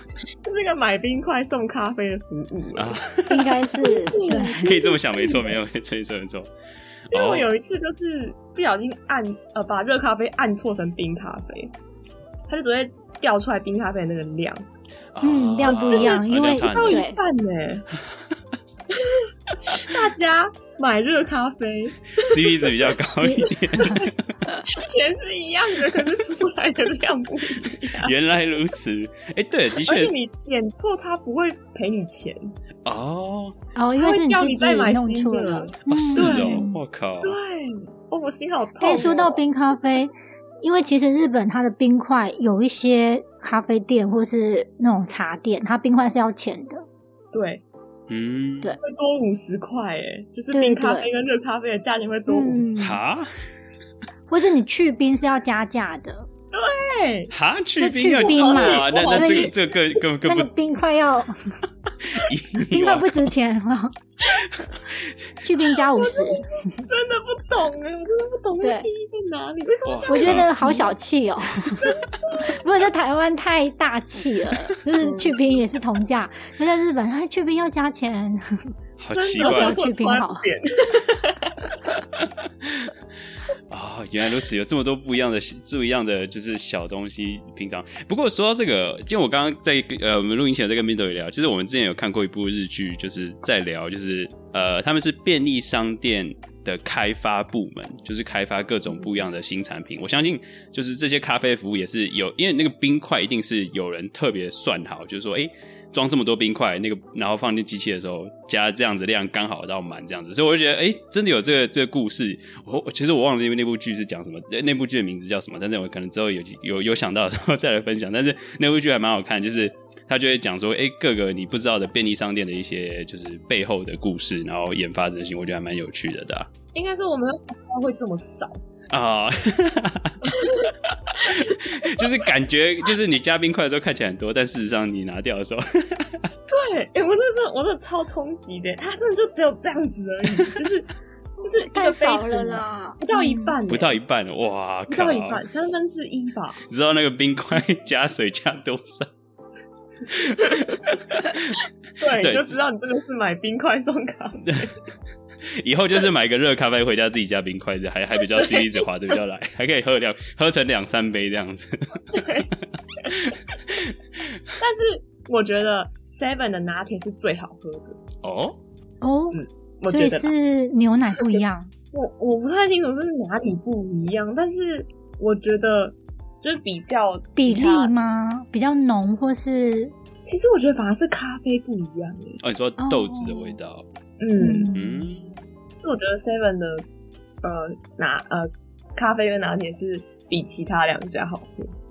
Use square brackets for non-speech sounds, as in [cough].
就是个买冰块送咖啡的服务啊应该是对，可以这么想，没错，没有， [laughs] 没错，没错，没错。因为我哦有一次就是不小心按呃把热咖啡按错成冰咖啡，它就只会掉出来冰咖啡的那个量，嗯量不一样啊因为量差很到多 [laughs] 一对半呢、 [laughs] 大家买热咖啡 CP 值比较高一 [laughs] 点。钱是一样的，可是出来的量不 [laughs] 一样。 [laughs] 原来如此，哎，对，的而确且你点错，他不会赔你钱。哦，哦，因为是他会叫自你己再买弄新错的了。哦是哦嗯，我靠，对，哦，我心好痛、哎、哦。说到冰咖啡，因为其实日本它的冰块有一些咖啡店或是那种茶店，它冰块是要钱的。对，嗯，对会多五十块哎，就是对冰咖对啡跟热咖啡的价钱会多五十。嗯，哈或是你去冰是要加价的，对，哈，去就冰去要冰哇嘛那那所这以个这个更那更个更不冰块 [laughs] 要一冰块样不值钱啊，去冰加五十，真的不懂哎，我真的不懂那对个意义在哪里，为什么哇这样？我觉得好小气哦。 [laughs] 不过在台湾太大气了，就是去冰也是同价，可是在日本，哎它去冰要加钱。好奇真的我怪哦想我要去冰好点，啊、原来如此，有这么多不一样的、不一样的就是小东西。平常不过说到这个，因为我刚刚在跟呃我们录音前在跟 Middle 聊，就是我们之前有看过一部日剧，就是在聊，就是呃他们是便利商店的开发部门，就是开发各种不一样的新产品。我相信就是这些咖啡服务也是有，因为那个冰块一定是有人特别算好，就是说哎。诶装这么多冰块，那个然后放进机器的时候加这样子量刚好到满这样子，所以我就觉得哎、诶真的有这个这个故事。我我其实我忘了那部那部剧是讲什么，呃那部剧的名字叫什么，但是我可能之后有有有想到的时候 [laughs] 再来分享。但是那部剧还蛮好看，就是他就会讲说，哎、各个你不知道的便利商店的一些就是背后的故事，然后研发真心，我觉得还蛮有趣的的啊。应该说我没有想到会这么少，啊 [laughs] 就是感觉，就是你加冰块的时候看起来很多，但事实上你拿掉的时候， [laughs] [laughs] 对，哎，我真的是我真的超冲击的，他真的就只有这样子而已，就是。就是一太个杯少子了嘛，啦，不到一嗯。半欸、不到一半，啊哇不靠！到一半，三分之一 [laughs] 吧。你知道那个冰块 [laughs] 加水加多少？对，对你就知道你真的是买冰块送咖 [laughs] 啡。以后就是买个热咖啡回家自己加冰块，还还 [laughs] 比较 CP 值划得比较来， [laughs] 还可以喝两喝成两三杯这样子。但是我觉得 Seven 的拿铁是最好喝的，哦，哦，嗯我所觉以得啦是牛奶不一样。我我不太清楚是哪里不一样，但是我觉得就是比较其比例他，吗？比较浓，或是其实我觉得反而是咖啡不一样耶。哦，你说豆子的味道，嗯，嗯，嗯，就我觉得 Seven 的呃拿呃咖啡跟拿铁是比其他两家好喝。